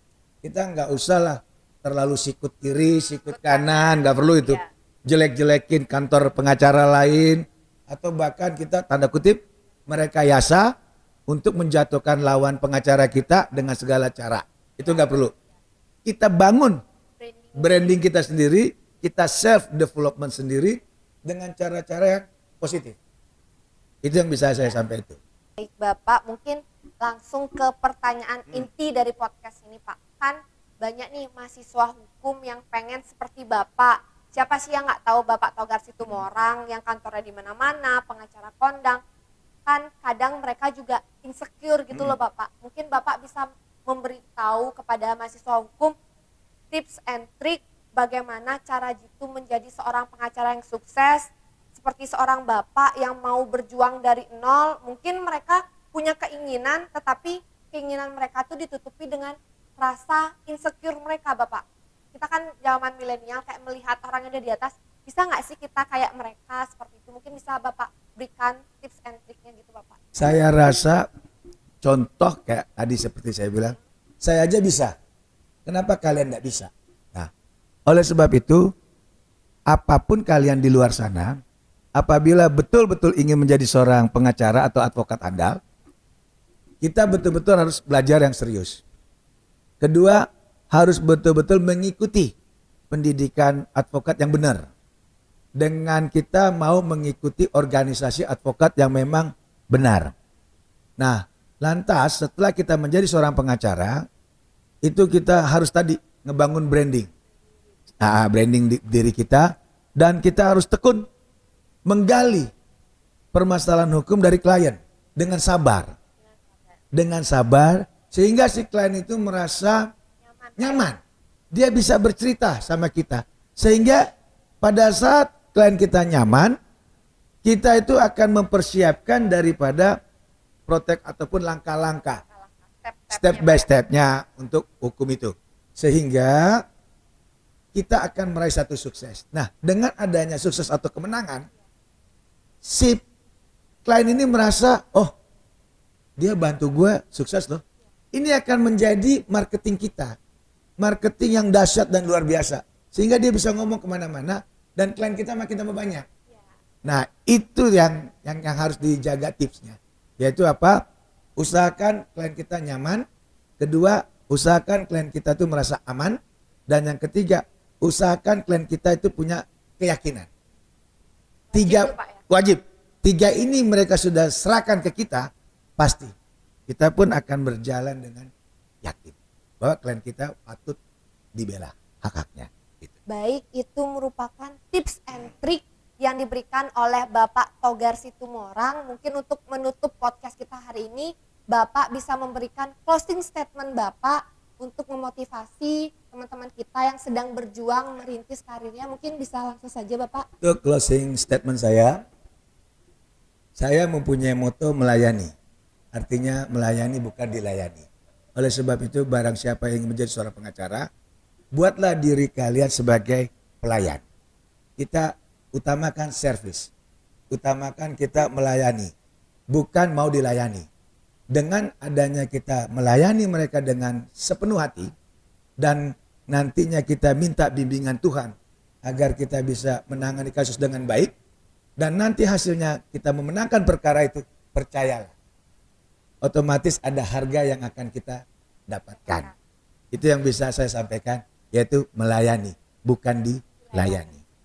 kita nggak usah lah terlalu sikut kiri, sikut kanan, nggak perlu itu. Iya. Jelek-jelekin kantor pengacara lain, atau bahkan kita tanda kutip mereka yasa untuk menjatuhkan lawan pengacara kita dengan segala cara. Itu nggak perlu. Kita bangun branding kita sendiri, kita self development sendiri dengan cara-cara yang positif. Itu yang bisa saya sampaikan itu. Baik Bapak, mungkin langsung ke pertanyaan hmm. inti dari podcast ini Pak. Kan banyak nih mahasiswa hukum yang pengen seperti Bapak siapa sih yang nggak tahu Bapak Togar Situmorang yang kantornya di mana-mana, pengacara kondang, kan kadang mereka juga insecure gitu loh hmm. Bapak. Mungkin Bapak bisa memberitahu kepada mahasiswa hukum tips and trick bagaimana cara jitu menjadi seorang pengacara yang sukses seperti seorang bapak yang mau berjuang dari nol mungkin mereka punya keinginan tetapi keinginan mereka tuh ditutupi dengan rasa insecure mereka bapak. Kita kan zaman milenial kayak melihat orang yang ada di atas bisa nggak sih kita kayak mereka seperti itu? Mungkin bisa bapak berikan tips and triknya gitu bapak. Saya rasa contoh kayak tadi seperti saya bilang saya aja bisa. Kenapa kalian nggak bisa? Oleh sebab itu, apa pun kalian di luar sana, apabila betul-betul ingin menjadi seorang pengacara atau advokat andal, kita betul-betul harus belajar yang serius. Kedua, harus betul-betul mengikuti pendidikan advokat yang benar. Dengan kita mau mengikuti organisasi advokat yang memang benar. Nah, lantas setelah kita menjadi seorang pengacara, itu kita harus tadi ngebangun branding. Nah, branding diri kita dan kita harus tekun menggali permasalahan hukum dari klien dengan sabar. Dengan sabar sehingga si klien itu merasa nyaman. Dia bisa bercerita sama kita. Sehingga pada saat klien kita nyaman, kita itu akan mempersiapkan daripada protek ataupun langkah-langkah step by stepnya untuk hukum itu. Sehingga kita akan meraih satu sukses. Nah, dengan adanya sukses atau kemenangan, si klien ini merasa, oh dia bantu gue sukses loh. Ini akan menjadi marketing kita. Marketing yang dahsyat dan luar biasa. Sehingga dia bisa ngomong ke mana-mana dan klien kita makin tambah banyak. Nah itu yang, yang yang harus dijaga tipsnya. Yaitu apa? Usahakan klien kita nyaman. Kedua, usahakan klien kita itu merasa aman. Dan yang ketiga, usahakan klien kita itu punya keyakinan. Tiga wajib, ya? Wajib. Tiga ini mereka sudah serahkan ke kita, pasti kita pun akan berjalan dengan yakin bahwa klien kita patut dibela hak-haknya. Gitu. Baik, itu merupakan tips and trick yang diberikan oleh Bapak Togar Situmorang. Mungkin untuk menutup podcast kita hari ini, Bapak bisa memberikan closing statement Bapak untuk memotivasi teman-teman kita yang sedang berjuang merintis karirnya mungkin bisa langsung saja Bapak. Untuk closing statement saya, saya mempunyai moto melayani. Artinya melayani bukan dilayani. Oleh sebab itu barang siapa yang menjadi seorang pengacara, buatlah diri kalian sebagai pelayan. Kita utamakan service. Utamakan kita melayani, bukan mau dilayani dengan adanya kita melayani mereka dengan sepenuh hati dan nantinya kita minta bimbingan Tuhan agar kita bisa menangani kasus dengan baik dan nanti hasilnya kita memenangkan perkara itu percayalah. Otomatis ada harga yang akan kita dapatkan. Itu yang bisa saya sampaikan yaitu melayani bukan dilayani.